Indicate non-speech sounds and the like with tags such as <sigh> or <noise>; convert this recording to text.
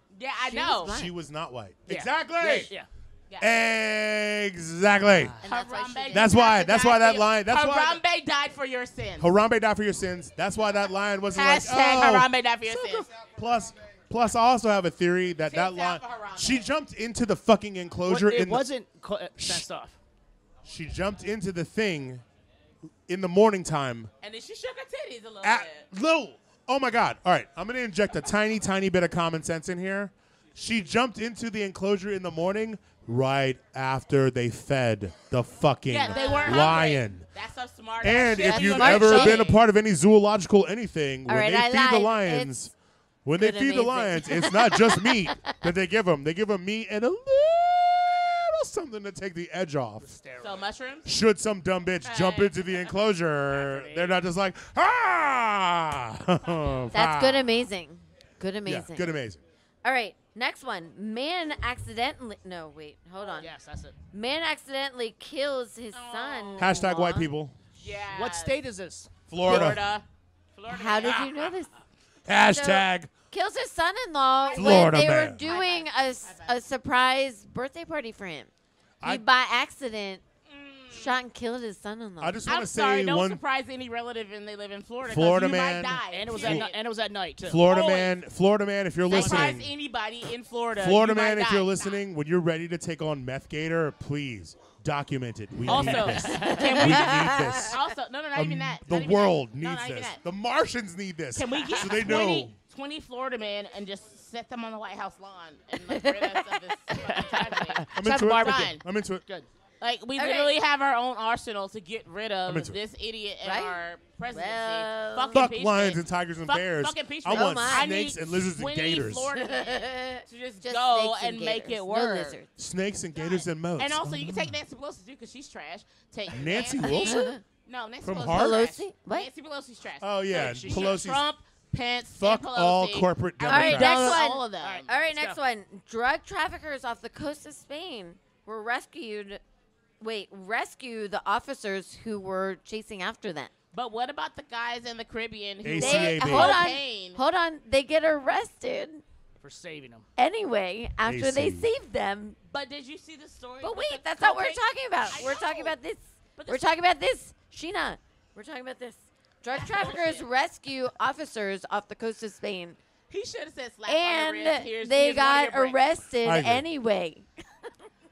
Yeah, I She know. was black. She was not white. Yeah. Exactly. Yeah. Exactly. And that's why she Harambe. did. That's why- did that's die why for that you. line- that's why Harambe that- died for your sins. Harambe died for your sins. That's why that lion wasn't Hashtag like oh. Harambe died for your sins. Plus, plus, I also have a theory that that Tits lion. out for Harambe. She jumped into the fucking enclosure. Well, it in the- wasn't cl- uh, fenced off. she jumped into the thing in the morning time And then she shook her titties a little at bit. Lil. Oh my God! All right, I'm gonna inject a tiny, tiny bit of common sense in here. She jumped into the enclosure in the morning, right after they fed the fucking Yeah, they weren't hungry. lion. That's a smart. And ass if shit. you've smart ever shit. been a part of any zoological anything, All when right, they I feed the lied. lions, It's when they good feed and the amazing. lions, it's not <laughs> just meat that they give them. They give them meat and a little something to take the edge off. so mushrooms. Should some dumb bitch jump into the enclosure, they're not just like, ah! <laughs> That's Ah. good, amazing. Good, Yeah, amazing. good, amazing. All right, next one. Man accidentally. No, wait, hold on. Yes, that's it. Man accidentally kills his son. Hashtag Aw. white people. Yeah. What state is this? Florida. Florida. Florida. How did you know this? Hashtag. Kills his son-in-law Florida when they were man. doing a, s- a surprise birthday party for him. He I- by accident shot and killed his son-in-law. I just want I'm to say sorry. Don't one surprise any relative and they live in Florida. 'cause Florida you man. Might die. And it was at Period. ni- and it was at night too. Florida always. man, Florida man, if you're Surprise listening. anybody in Florida. Florida you might man, if die. you're listening, when you're ready to take on Meth Gator, please document it. We <laughs> Also, need <laughs> this. can We we? need this. <laughs> Also, no, no, not even Um, that. The Not even world that. No, needs not even this. that. The Martians need this. Can we get so <laughs> they 20, know. 20 Florida men and just set them on the White House lawn and like rid us of <laughs> this fucking tragedy? I'm Chuck into it. Barbecue. I'm into it. Good. Like we Okay. literally have our own arsenal to get rid of I'm into it. this idiot and Right? our presidency. Well- fucking Fuck impeachment. lions and tigers and Fuck- bears. fuck impeachment. I want Oh my. snakes I need and lizards and 20 gators. Florida men to <laughs> just, Just go snakes and, make gators, it no work. lizards. Snakes and gators and moats. And also, Oh you can my. take Nancy Pelosi too, because she's trash. Take Nancy Wilson? No, Nancy From Pelosi's Harvard? trash. Pelosi? What? Nancy Pelosi's trash. <laughs> Oh, yeah, She- Pelosi's- Trump, Pence, Fuck and Pelosi. all corporate I already Democrats. done Next one. All of them. All right, next one. Drug traffickers off the coast of Spain were rescued. Wait, rescue the officers who were chasing after them. But what about the guys in the Caribbean who They ACAB. were hold on, cocaine? hold on. They get arrested for saving them. anyway after they AC. saved them. But did you see the story? But with wait, the that's not what we're cocaine? talking about. I We're know. talking about this. But We're this- talking about this, Sheena. We're talking about this. <laughs> Drug traffickers bullshit. rescue officers off the coast of Spain, He should have said slap on the wrist. and Here's, they here's one of got your bricks. arrested I agree. <laughs> anyway.